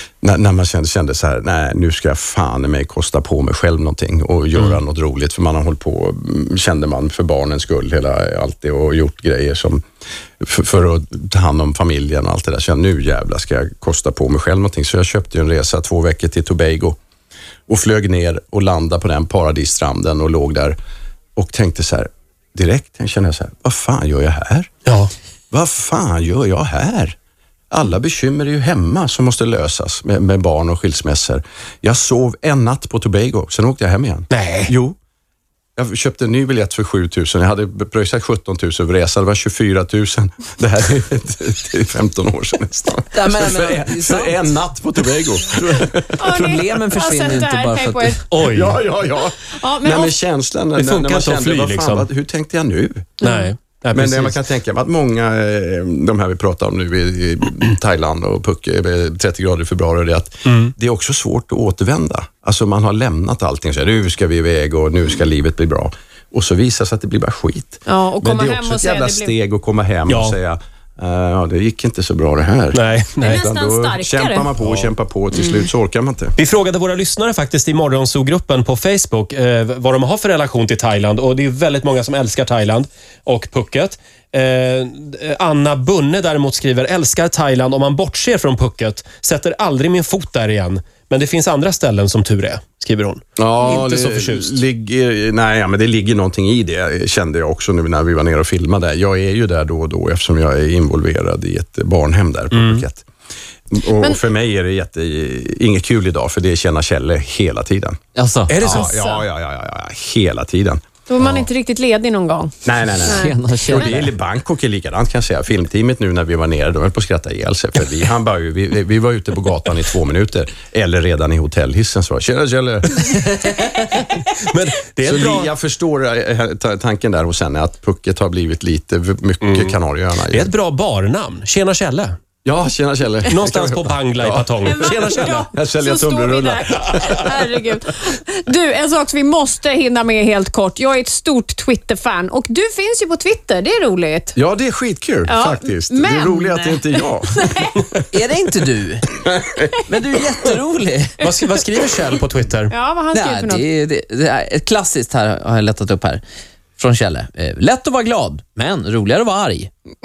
När, när man kände, kände så här, nej nu ska jag fan i mig kosta på mig själv någonting och göra Mm. något roligt. För man har hållit på, mm, kände man, för barnens skull hela, allt det och gjort grejer som för, för att ta hand om familjen och allt det där. Så jag, nu jävlar ska jag kosta på mig själv någonting. Så jag köpte ju en resa två veckor till Tobago och flög ner och landade på den paradisstranden och låg där och tänkte så här, direkt kände jag så här, vad fan gör jag här? Ja. Vad fan gör jag här? Alla bekymmer är ju hemma som måste lösas med, med barn och skilsmässor. Jag sov en natt på Tobago, sen åkte jag hem igen. Nej. Jo. Jag köpte en ny biljett för 7 000. Jag hade pröjsat 17 000 för resa. Det var 24 000. Det här är det är 15 år sedan nästan. Ja, men- men- för, en, för en natt på Tobago. Ja, det- Problemen jag har försvinner sett det inte här, bara tänk för att på du- er. Oj. Ja, ja, ja. Ja, men Nej, men of- känslan när, Det funkar när man inte att kände, fly, vad fan, liksom. vad, hur tänkte jag nu? Nej. Nej, Men precis. det man kan tänka mig att många, eh, de här vi pratar om nu i, i Thailand och Phuket, eh, 30 grader i februari, det är att Mm. det är också svårt att återvända. Alltså man har lämnat allting, så här, nu ska vi iväg och nu ska livet bli bra. Och så visar det sig att det blir bara skit. Ja, och komma Men det är hem också och ett säga, jävla "Det blev-" steg att komma hem Ja. och säga, "Eh, ja det gick inte så bra det här. Nej, nej. nästan då starkare. kämpar man på och kämpar på och till slut så orkar man inte. Vi frågade våra lyssnare faktiskt i Morgonzoo-gruppen på Facebook eh, vad de har för relation till Thailand och det är väldigt många som älskar Thailand och Phuket. Eh, Anna Bunne däremot skriver “Älskar Thailand om man bortser från Phuket. Sätter aldrig min fot där igen. Men det finns andra ställen som tur är”, skriver hon. Ja, Inte det så förtjust. Ligger, nej, ja, men det ligger någonting i det, kände jag också nu när vi var nere och filmade. Jag är ju där då och då eftersom jag är involverad i ett barnhem där på Mm. Phuket. Och och för mig är det jätte, inget kul idag, för det är Tjena Kjelle hela tiden. Alltså, Är det så? Ja, ja, ja, ja, ja, ja, hela tiden. Då är man inte riktigt ledig någon gång. Nej, nej, nej. nej. tjena, Och tjena. det är Bangkok är likadant kan jag säga. Filmteamet nu när vi var nere, de höll på att skratta ihjäl sig. För vi, han bara, vi, vi- vi var ute på gatan i två minuter, eller redan i hotellhissen. Så var det, tjena Kjelle. Men det är så ett bra, li- jag förstår eh, ta- tanken där hos henne, att Pucket har blivit lite v- mycket Kanarieöarna. det är Mm. ett bra barnamn. Tjena Kjelle. Ja, tjena Kjelle. Någonstans på Bangla i Patong. Men vad Tjena Kjelle. bra. Här säljer jag Så står vi tunnbrödsrullar. där. Herregud. Du, en sak som vi måste hinna med helt kort. Jag är ett stort Twitter-fan och du finns ju på Twitter. Det är roligt. Ja, det är skitkul Ja, faktiskt. Det men- är roligt att det inte är jag. är det inte du? Men du är jätterolig. Vad, sk- vad skriver Kjell på Twitter? Ja, vad han skriver Nej, för något. det, är- det, det är ett klassiskt här har jag letat upp här. Från Kjelle. Eh, Lätt att vara glad, men roligare att vara arg.